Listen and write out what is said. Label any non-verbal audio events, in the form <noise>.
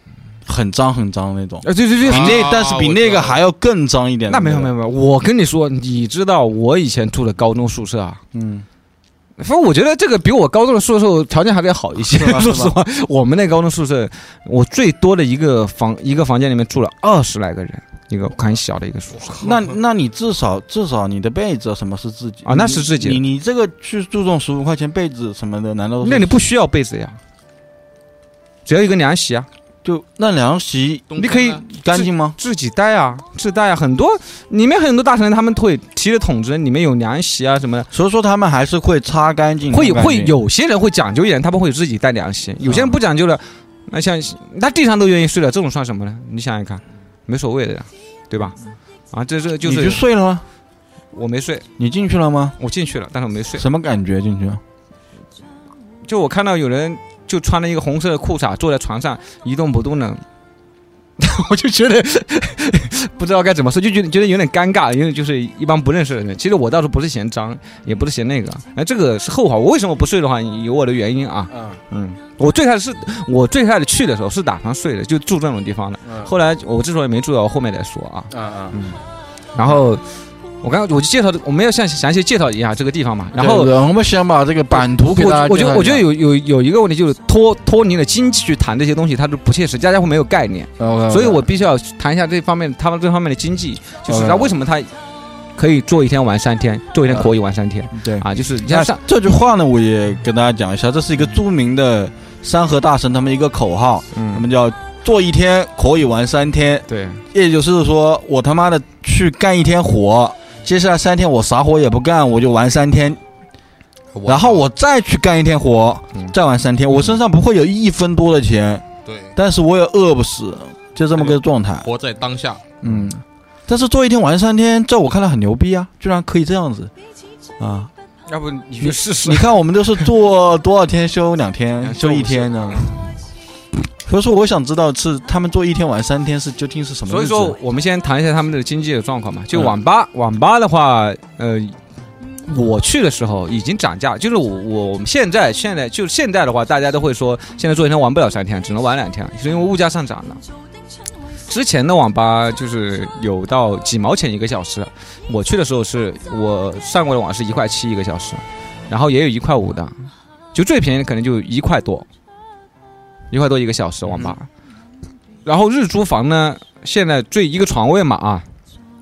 很脏很脏那种，呃，对对比对，啊那但是比那个还要更脏一点。那没有没有，没有，我跟你说，你知道我以前住的高中宿舍啊， <laughs> 嗯，反正我觉得这个比我高中的宿舍条件还得好一些 <laughs> 是吧。说实话，我们那高中宿舍，我最多的一个房一个房间里面住了二十来个人，一个很小的一个宿舍。那那你至少至少你的被子什么是自己啊那是自己的你你你这个去注重十五块钱被子什么的，难道是那你不需要被子呀，只要一个凉席啊。就那凉席冬天你可以呢干净吗？自己带啊，自带啊，很多里面很多大神他们会提着桶子，里面有凉席啊什么的，所以说他们还是会擦干净，啊会弄干会净有些人会讲究一点，他们会自己带凉席，有些人不讲究了，那像那地上都愿意睡了，这种算什么呢？你想想看，没所谓的呀，对吧？啊，这这就你去是睡了吗？我没睡，你进去了吗？我进去了，但是我没睡，什么感觉进去？就我看到有人就穿了一个红色的裤衩坐在床上一动不动的。 <laughs> 我就觉得 <laughs> 不知道该怎么说，就觉得觉得有点尴尬，因为就是一帮不认识的人。其实我倒是不是嫌脏，也不是嫌那个，哎，这个是后话。我为什么不睡的话，有我的原因啊。嗯嗯，我最开始是我最开始去的时候是打算睡的，就住这种地方的。后来我之所以没住到，我后面再说啊。嗯然后我刚刚我就介绍的，我们要向详细介绍一下这个地方嘛。然后我们先把这个版图给大家我我觉介绍一得下我觉得有有有一个问题就是脱脱离了经济去谈这些东西，它是不切实际，大家会没有概念。 OK，OK 所以我必须要谈一下这方面，他们这方面的经济，就是他 OK 为什么他可以做一天玩三天，做一天可以玩三天对啊？就是你像上这句话呢，我也跟大家讲一下，这是一个著名的山河大神他们一个口号，他嗯，们叫做一天可以玩三天，对也就是说我他妈的去干一天活，接下来三天我啥活也不干，我就玩三天，然后我再去干一天活嗯，再玩三天，我身上不会有一分多的钱，对但是我也饿不死，就这么个状态。活在当下，嗯，但是做一天玩三天，在我看来很牛逼啊，居然可以这样子啊！要不你去试试你看我们都是做多少天休两 <laughs> 天，休一天呢？所以说，我想知道是他们做一天玩三天是究竟是什么所日以子？说，我们先谈一下他们的经济的状况嘛。就嗯网吧，网吧的话，呃，我去的时候已经涨价，就是我我我们现在现在就现在的话，大家都会说，现在做一天玩不了三天，只能玩两天，是因为物价上涨了。之前的网吧就是有到几毛钱一个小时，我去的时候是我上过的网是一块七一个小时，然后也有一块五的，就最便宜的可能就一块多，一块多一个小时网吧。嗯然后日租房呢，现在最一个床嗯位嘛啊，